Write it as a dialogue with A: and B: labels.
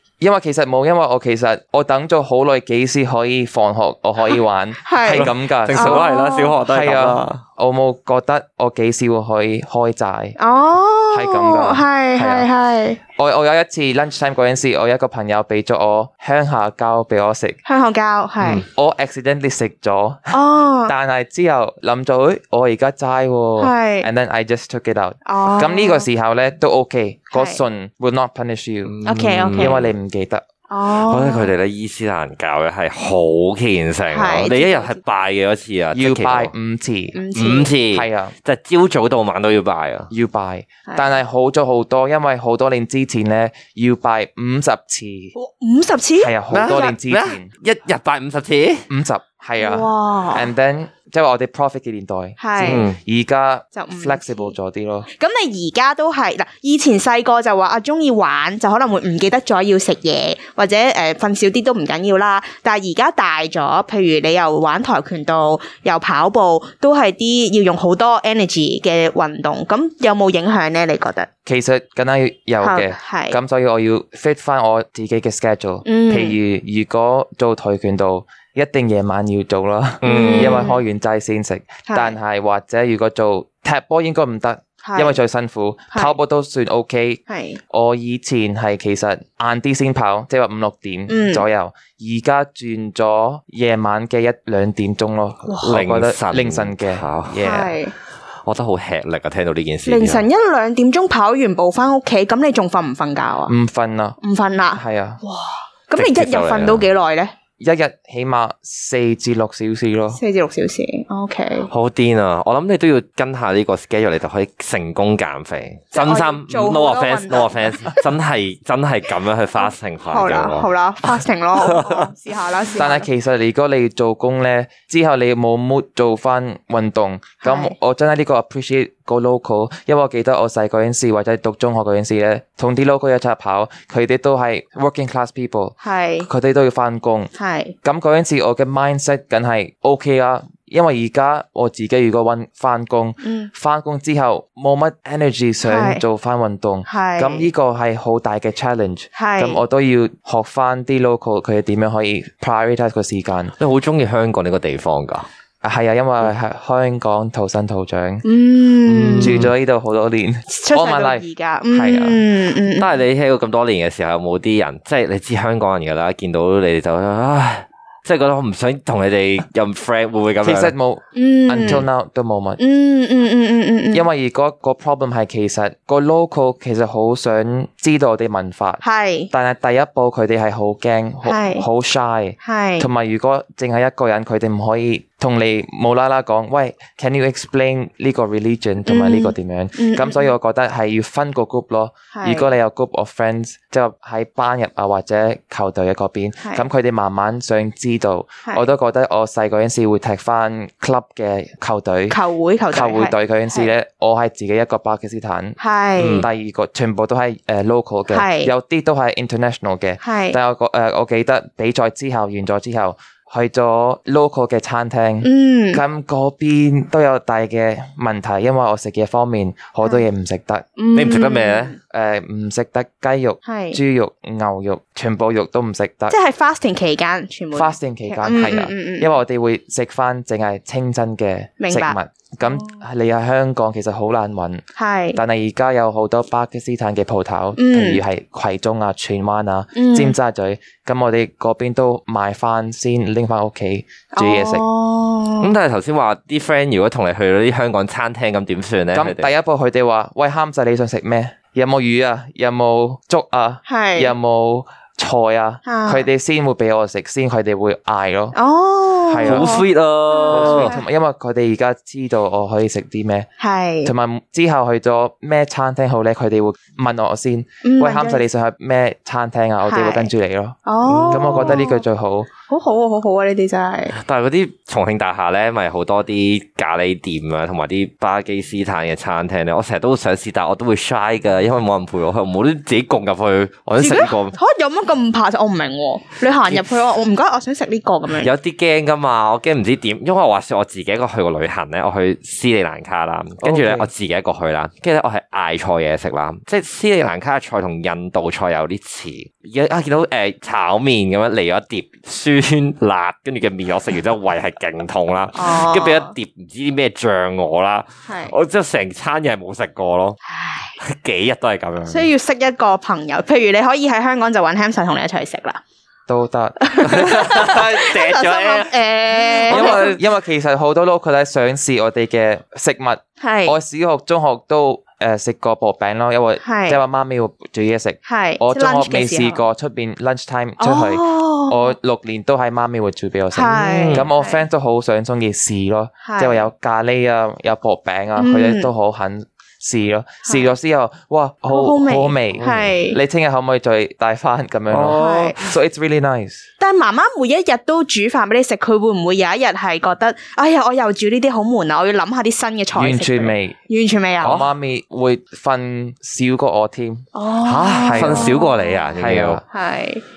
A: 因為其實冇，因為我其實我等咗好耐，幾時可以放學，我可以玩，
B: 係
A: 係咁噶。
C: 正常都係啦，
B: 哦
C: 小學啊都係咁
A: 係
C: 啦
A: 啊。，我冇覺得我幾時會可以開齋。
B: 哦，
A: 係咁㗎
B: 係
A: 係啊
B: 係係
A: 我我有一次 lunch time 嗰陣時，我有一個朋友俾咗我鄉下膠俾我食，
B: 香口膠係，
A: 我 accidentally 食咗。
B: 哦
A: 但係之後諗咗，誒我而家齋
B: 係
A: 喎，and then I just took it out。
B: 哦，
A: 咁呢個時候咧都 OK，
B: 係
A: 個信 will not punish you，
B: OK OK，
A: 因為你唔記得。
C: 我覺得佢
B: 哦，
C: 哋咧伊斯蘭教咧係好虔誠啊，
B: 係
C: 我哋一日係拜幾多次啊？
A: 嗯
C: 即
A: 要
C: 係祈禱
A: 拜五次，
B: 五次
C: 五次，
A: 係啊，
C: 就係朝早到晚都要拜啊。
A: 要拜
B: 係。
A: 但係好咗好多，因為好多年之前咧要拜五十次，
B: 五十次，
A: 係啊，好多年之
C: 咩
A: 前
C: 一日拜五十次，
A: 五十係啊
B: 哇，
A: ，and then 即係話我哋 profit 嘅年代，
B: 哦係。
C: 嗯
A: 而家
B: 就五次
A: flexible 咗啲咯。
B: 咁你而家都係嗱，以前細個就話啊，中意玩就可能會唔記得咗要食嘢，或者誒瞓、少啲都唔緊要啦。但係而家大咗，譬如你又玩跆拳道，又跑步，都係啲要用好多 energy 嘅運動。咁有冇影響咧？你覺得？
A: 其實更加有嘅，
B: 係
A: 咁所以我要 fit 翻我自己嘅 schedule。
B: 嗯
A: 譬如如果做跆拳道，一定夜晚要做啦，
C: 嗯
A: 因為開完齋先食。但係或者如果做踢波應該唔得，
B: 係
A: 因為最辛苦。
B: 係
A: 跑步都算 OK。
B: 系
A: 我以前係其實晏啲先跑，即係話五六
B: 嗯
A: 點左右。而家轉咗夜晚嘅一兩點鐘咯，我覺
C: 凌
A: 得
C: 晨
A: 凌晨嘅
C: 跑，
A: yeah
B: 系
C: 我覺得好吃力啊！聽到呢件事，
B: 凌晨一兩點鐘跑完步翻屋企，咁你仲瞓唔瞓覺啊？
A: 唔瞓啦，
B: 唔瞓啦，
A: 係啊，
B: 咁你一日瞓到幾耐咧？
A: 一日起碼四至六小時咯。
B: 四至六小時，OK。
C: 好癲啊！我諗你都要跟下呢個 schedule，你就可以成功減肥。
B: 即係
C: 真
B: 我要
C: 心嗯
B: 做好
C: no
B: 多
C: offense，no
B: 運動
C: offense，真 係真係咁樣去 fasting 法
B: 好
C: 嘅
B: 啦，
C: 喎。
B: 好啦，fasting 咯， 我試下啦，試下啦
A: 但係其實如果你做工咧，之後你冇 mood 做翻運動，
B: 係
A: 咁我真係呢個 appreciate 個 local，因為我記得我細個嗰陣時或者讀中學嗰陣時咧，同啲 local 一齊跑，佢哋都係 working class people，
B: 係
A: 佢哋都要翻工。
B: 係
A: 咁嗰陣時我嘅 mindset 梗係 OK 啦，因為而家我自己如果揾翻工
B: 嗯，
A: 翻工之後冇乜 energy 想
B: 係
A: 做翻運動，
B: 係
A: 咁呢個係好大嘅 challenge。
B: 係
A: 咁我都要學翻啲 local 佢哋點樣可以 prioritize 個時間。
C: 你好中意香港呢個地方㗎？
A: 啊係啊，因為係香港土生土長，
B: 嗯
A: 住咗呢度好多年。
B: 出世到
A: all my
B: 而
A: life
B: 家，
A: 係啊
B: 嗯嗯嗯
C: 但係你喺度咁多年嘅時候，有冇啲人即係你知香港人㗎啦，見到你哋就唉，即係覺得我唔想同你哋任 friend，會唔會咁
A: 其實
C: 樣？
A: 冇
B: 嗯
A: until now 都冇乜，
B: 嗯嗯嗯嗯嗯嗯，
A: 因為如果個 problem 係其實個 local 其實好想知道我哋文化，
B: 係
A: 但係第一步佢哋係好驚，
B: 係
A: 好好 shy。
B: 係
A: 同埋如果淨係一個人，佢哋唔可以同你無啦啦講，喂，can you explain 呢個 religion 同埋呢個點樣？
B: 嗯
A: 咁、所以我覺得係要分個 group 咯。
B: 係
A: 如果你有 group of friends，即係喺班入啊或者球隊嘅嗰邊，
B: 係
A: 咁佢哋慢慢想知道。
B: 係
A: 我都覺得我細個嗰陣時會踢翻 club 嘅球隊、
B: 球會球隊
A: 球會隊嗰陣時咧，我係自己一個巴基斯坦，
B: 係
A: 第二個全部都係誒 local
B: 嗯係
A: 嘅，有啲都係 international 嘅。
B: 係
A: 但係我個誒，我記得比賽之後完咗之後，去咗 local 嘅餐廳。
B: 嗯
A: 咁嗰邊都有大嘅問題，因為我食嘢方面好多嘢唔食得，
C: 你唔食得咩咧？
A: 誒唔食得雞肉、
B: 嗯係
A: 豬肉、牛肉，全部肉都唔食得
B: 即。係 fasting 期間全部
A: fasting 期間
B: 嗯
A: 係啊，
B: 嗯嗯嗯
A: 因為我哋會食翻淨係清真嘅
B: 明
A: 食
B: 白哦
A: 物。咁你喺香港其實好難揾，
B: 係
A: 但係而家有好多巴基斯坦嘅鋪頭，
B: 嗯
A: 譬如係葵涌啊、荃灣啊、
B: 嗯
A: 尖沙咀，咁我哋嗰邊都買翻先拎翻屋企煮嘢食。嗯
B: 哦
C: 咁但係頭先話啲 friend 如果同你去嗰啲香港餐廳，咁點算咧？
A: 咁
C: 佢哋
A: 第一步佢哋話：喂，喊仔你想食咩？有冇魚啊？有冇粥啊？
B: 係
A: 有冇菜啊？
B: 啊
A: 佢哋先會俾我食，先佢哋會嗌咯。
B: 哦
A: 係啊
C: 好 sweet
A: 好
C: 啊！
A: sweet，同埋因為佢哋而家知道我可以食啲咩，
B: 係
A: 同埋之後去咗咩餐廳好咧，佢哋會問我先。
B: 嗯
A: 喂，
B: 問
A: 喊
B: 咗
A: 仔你想去咩餐廳啊？我哋會
B: 係
A: 跟住你咯。
B: 哦
A: 嗯咁我覺得呢句最好。
B: 好好啊好好啊呢啲真係
C: 但係嗰啲重慶大廈咧，咪好多啲咖喱店啊，同埋啲巴基斯坦嘅餐廳咧。我成日都想試，但我都會 shy 噶，因為冇人陪我去，我冇得自己共入去，我想食呢個。
B: 嚇有乜咁怕我唔明喎你行入 去我我唔該我想食呢個咁樣
C: 有啲驚噶嘛，我驚唔知點，因為話說我自己一個去過旅行咧，我去斯里蘭卡啦，跟住咧
A: OK
C: 我自己一個去啦，跟住咧我係嗌錯嘢食啦，即係斯里蘭卡嘅菜同印度菜有啲似，而家啊見到誒、呃炒麵咁樣嚟咗一碟酸辣，跟住嘅麵我食完之後胃係勁痛啦，
B: 哦
C: 跟住俾一碟唔知啲咩醬我啦，
B: 係
C: 我之後成餐嘢係冇食過咯，
B: 唉
C: 幾日都係咁樣。
B: 所以要識一個朋友，譬如你可以喺香港就揾 Hamson 同你一齊食啦。
A: 都得，
C: 掟
B: 心諗
C: 咗
B: 誒，
A: 因
C: 我
A: 為因為其實好多 local 咧想試我哋嘅食物。
B: 係
A: 我小學、中學都誒食過薄餅咯，因為即
B: 係
A: 係話媽咪會煮嘢食。
B: 係
A: 我中學
B: lunch
A: 未
B: 嘅時候
A: 試過出邊 lunch time 出去，
B: 哦
A: 我六年都係媽咪會煮俾我食。
B: 係
A: 咁我
B: 係
A: friend 都好想中意試咯，
B: 係
A: 即係話有咖喱啊，有薄餅啊，
B: 嗯
A: 佢哋都好肯試咯。
B: 係
A: 試咗之後，哇，好
B: 好好
A: 好
B: 味
A: 好味。嗯
B: 係
A: 你聽日可唔可以再帶翻咁樣咯
C: 哦
B: 係，
A: ？So it's really nice。
B: 但係媽媽每一日都煮飯俾你食，佢會唔會有一日係覺得，哎呀，我又煮呢啲好悶啊，我要諗下啲新嘅菜。
A: 完全，未，哦
B: 完全未有。
A: 我媽咪會瞓少過我添，
B: 哦，
C: 嚇
A: 係啊
C: 瞓少過你啊，仲
A: 係
C: 要
A: 啊，
B: 係